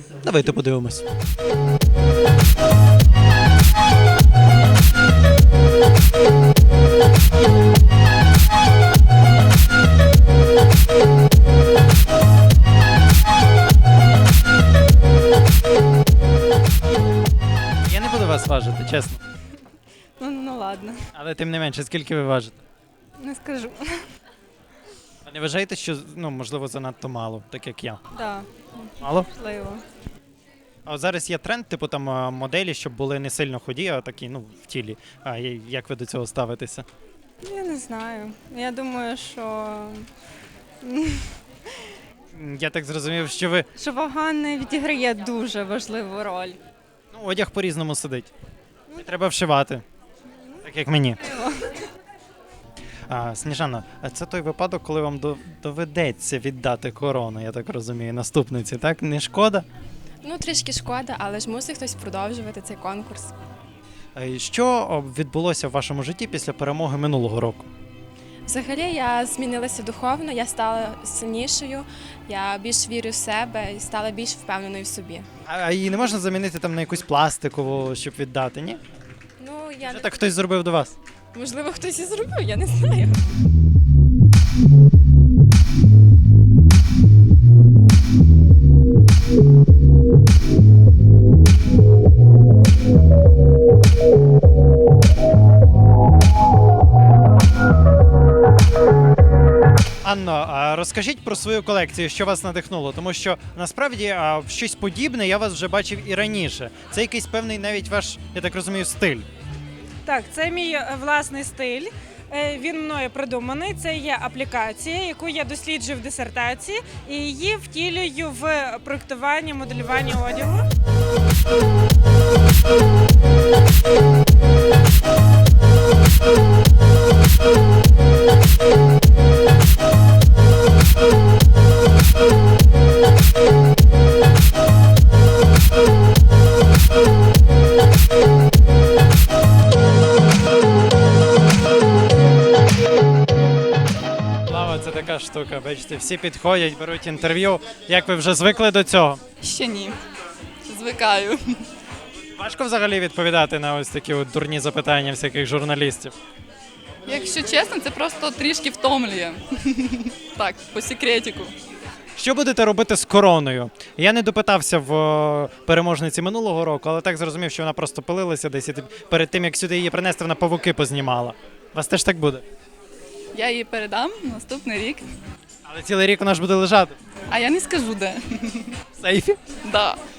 Давайте подивимось. Я не буду вас важити, чесно. Ну, ладно, Але тим не менше, скільки ви важите? не скажу. А не вважаєте, що ну, можливо занадто мало, так як я? Так, Мало? можливо. А от зараз є тренд, типу там а, моделі, щоб були не сильно ході, а такі, ну, в тілі. А я- як ви до цього ставитеся? Я не знаю. Я думаю, що, М, Я так зрозумів, що ви що вага не відіграє дуже важливу роль. ну, одяг по-різному сидить. І треба вшивати. Так як мені. А, Сніжана, а це той випадок, коли вам до- доведеться віддати корону, я так розумію, наступниці, так? Не шкода? Ну, трішки шкода, але ж мусить хтось продовжувати цей конкурс. А Що відбулося в вашому житті після перемоги минулого року? Взагалі я змінилася духовно, я стала сильнішою, я більш вірю в себе і стала більш впевненою в собі. А, а її не можна замінити там на якусь пластикову, щоб віддати, ні? Ну, я Вже не... так хтось зробив до вас. Можливо, хтось і зробив, я не знаю. Анна, Розкажіть про свою колекцію, що вас надихнуло, тому що насправді щось подібне я вас вже бачив і раніше. Це якийсь певний навіть ваш, я так розумію, стиль. Так, це мій е, власний стиль. Е, Він мною придуманий. Це є аплікація, яку я досліджую в дисертації, і її втілюю в проєктуванні, моделюванні одягу. Штука. Бачите, всі підходять, беруть інтерв'ю. Як ви вже звикли до цього? Ще ні. Звикаю. Важко взагалі відповідати на ось такі от дурні запитання всяких журналістів. Якщо чесно, це просто трішки втомлює. Так, по секретику. Що будете робити з короною? Я не допитався в е, переможниці минулого року, але так зрозумів, що вона просто пилилася десь і перед тим, як сюди її принести, вона павуки познімала. У вас теж так буде? Я її передам наступний рік. Але цілий рік вона ж буде лежати. А я не скажу де. В сейфі? Да.